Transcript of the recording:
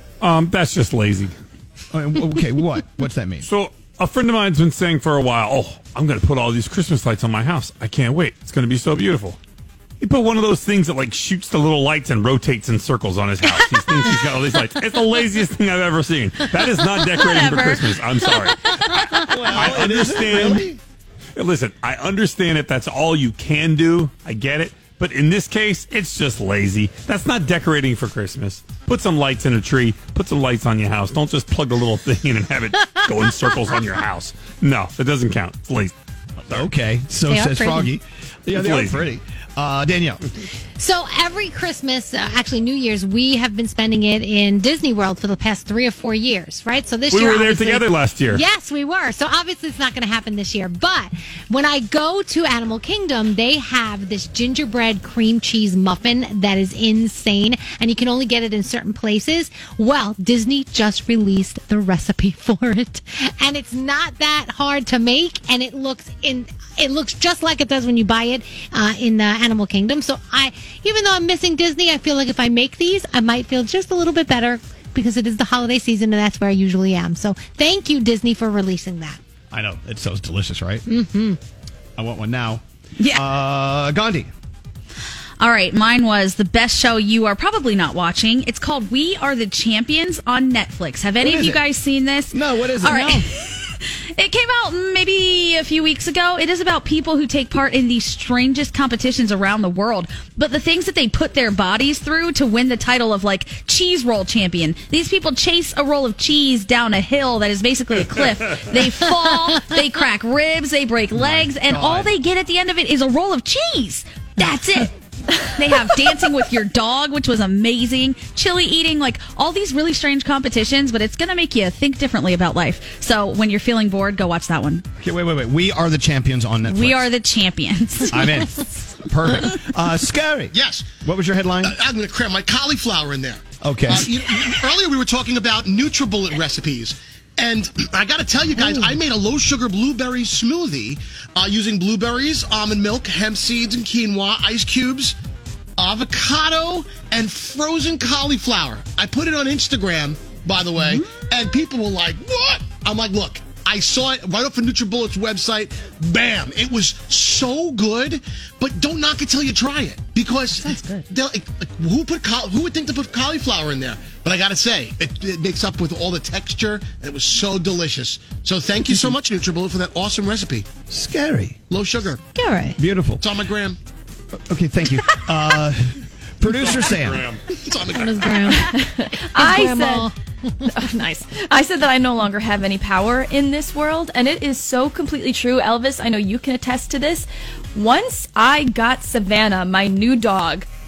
Um, that's just lazy. Uh, okay, what? What's that mean? So a friend of mine's been saying for a while, "Oh, I'm going to put all these Christmas lights on my house. I can't wait. It's going to be so beautiful." He put one of those things that like shoots the little lights and rotates in circles on his house. He thinks he's got all these lights. It's the laziest thing I've ever seen. That is not decorating for Whatever. Christmas. I'm sorry. I understand. Listen, I understand if that's all you can do. I get it. But in this case, it's just lazy. That's not decorating for Christmas. Put some lights in a tree. Put some lights on your house. Don't just plug a little thing in and have it go in circles on your house. No, it doesn't count. It's lazy. Okay, so They are says pretty. Froggy. Yeah, they are Lazy. pretty. Uh, Danielle, So every Christmas, uh, actually New Year's, we have been spending it in Disney World for the past three or four years, right? So this We year were there obviously- together last year. Yes, we were. So obviously it's not going to happen this year. But when I go to Animal Kingdom, they have this gingerbread cream cheese muffin that is insane, and you can only get it in certain places. Well, Disney just released the recipe for it, and it's not that hard to make, and it looks in it looks just like it does when you buy it uh, in the Animal Kingdom. So I, even though I'm missing Disney, I feel like if I make these, I might feel just a little bit better because it is the holiday season and that's where I usually am. So thank you, Disney, for releasing that. I know it sounds delicious, right? Mm-hmm. I want one now. Yeah. Uh, Gandhi. All right, mine was the best show you are probably not watching. It's called We Are the Champions on Netflix. Have any What of is you it? guys seen this? No, what is it? All right. It came out maybe a few weeks ago. It is about people who take part in the strangest competitions around the world, but the things that they put their bodies through to win the title of like cheese roll champion. These people chase a roll of cheese down a hill that is basically a cliff. they fall, they crack ribs, they break legs, and all God. they get at the end of it is a roll of cheese. That's it. they have dancing with your dog, which was amazing. Chili eating, like all these really strange competitions, but it's going to make you think differently about life. So when you're feeling bored, go watch that one. Okay, wait, wait, wait. We are the champions on Netflix. We are the champions. I'm in. Perfect. Uh, Scary. Yes. uh, What was your headline? I- I'm going to cram my cauliflower in there. Okay. Uh, you- earlier we were talking about NutriBullet recipes. And I got to tell you guys, I made a low sugar blueberry smoothie uh, using blueberries, almond milk, hemp seeds, and quinoa, ice cubes, avocado, and frozen cauliflower. I put it on Instagram, by the way, and people were like, what? I'm like, look, I saw it right off of NutriBullet's website. Bam! It was so good, but don't knock it till you try it because they'll- like, like, who put caul- who would think to put cauliflower in there? But I gotta say, it, it makes up with all the texture, and it was so delicious. So thank you so much, NutriBullet, for that awesome recipe. Scary. Low sugar. all right. Beautiful. It's on my gram. Okay, thank you. Uh, producer Sam. It's on the That gram. was grand. I grandma. said, oh, nice. I said that I no longer have any power in this world, and it is so completely true. Elvis, I know you can attest to this. Once I got Savannah, my new dog,